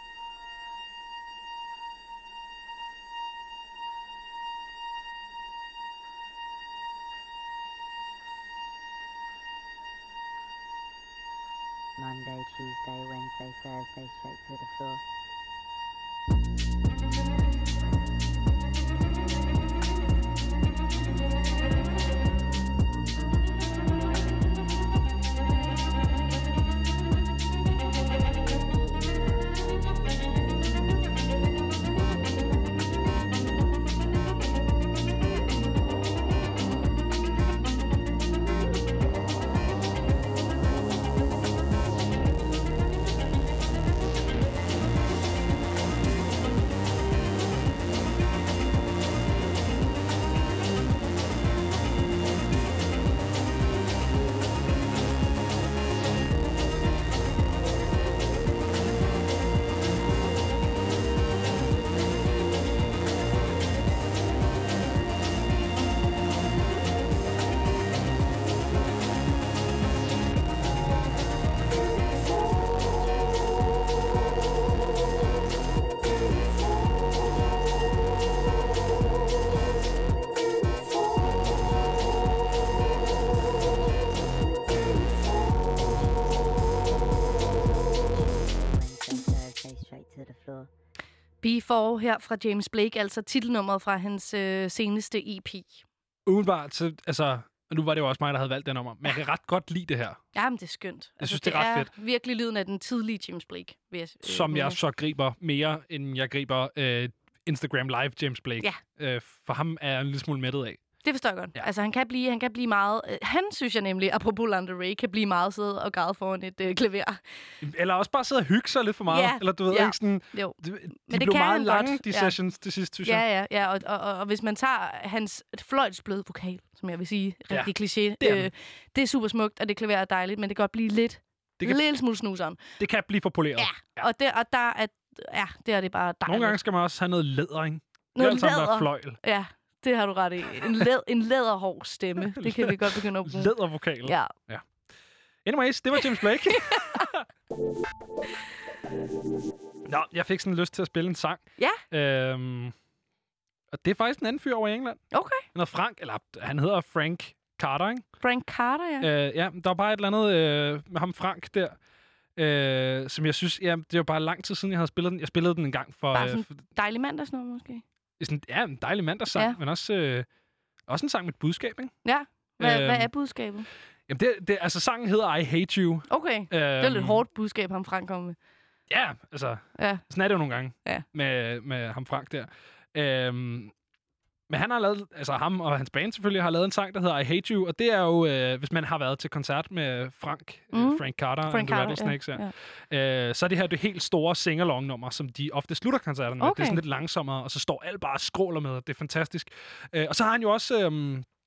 Monday, Tuesday, Wednesday, Thursday, straight to the floor. B4 her fra James Blake, altså titelnummeret fra hans øh, seneste EP. Umiddelbart, så, altså, og nu var det jo også mig, der havde valgt den nummer, men jeg kan ret godt lide det her, Jamen, det er skønt. Jeg synes, det er ret fedt. virkelig lyden af den tidlige James Blake. Vil jeg, øh, som jeg så griber mere, end jeg griber øh, Instagram Live James Blake. Ja. Øh, for ham er jeg en lille smule mættet af. Det forstår jeg godt. Ja. Altså, han kan blive, han kan blive meget... Øh, han synes jeg nemlig, apropos Landa Ray, kan blive meget sidde og græde foran et øh, klaver. Eller også bare sidde og hygge sig lidt for meget. Ja, Eller du ved ja. ikke sådan... Jo. De, de det blev kan meget lange, godt, de ja. sessions til sidst, synes Ja, jeg. ja, ja. Og, og, og, og hvis man tager hans fløjtsbløde vokal, som jeg vil sige, Ja, rigtig kliché, det er øh, det er super smukt, og det klaver er dejligt, men det kan godt blive lidt, Det kan- lidt smule snuseren. Det kan blive for poleret. Ja, ja. Og, der, og der er, ja, det er det bare dejligt. Nogle gange skal man også have noget læder, ikke? Noget det er læder. fløjl. Ja, det har du ret i. En, læd, en læderhård stemme. Det kan vi godt begynde at bruge. Lædervokal. Ja. ja. Anyways, det var James Blake. Nå, jeg fik sådan lyst til at spille en sang. Ja. Øhm, og det er faktisk en anden fyr over i England. Okay. Han hedder Frank, eller han hedder Frank Carter, ikke? Frank Carter, ja. Øh, ja, der var bare et eller andet øh, med ham Frank der, øh, som jeg synes, ja, det var bare lang tid siden, jeg havde spillet den. Jeg spillede den en gang for, Bare øh, sådan for dejlig mandagsnummer, måske. Sådan, ja, en dejlig mandagssang, Ja. men også, øh, også en sang med et budskab, ikke? Ja. Hvad, Øhm, hvad er budskabet? Jamen, det, det, altså, sangen hedder I Hate You. Okay. Øhm, Det er lidt hårdt budskab, ham Frank kom med. Ja, altså, Ja. sådan er det jo nogle gange Ja. med, med ham Frank der. Øhm, men han har lavet, altså ham og hans band selvfølgelig, har lavet en sang, der hedder I Hate You, og det er jo, øh, hvis man har været til koncert med Frank, mm. Mm. øh, Frank Carter Frank and the Carter, Rattlesnakes, ja, ja. Øh, så er det her det helt store sing-along-nummer, som de ofte slutter koncerterne med. Det er sådan lidt langsommere, og så står alt bare og skråler med. Det er fantastisk. Øh, og så har han jo også... Øh,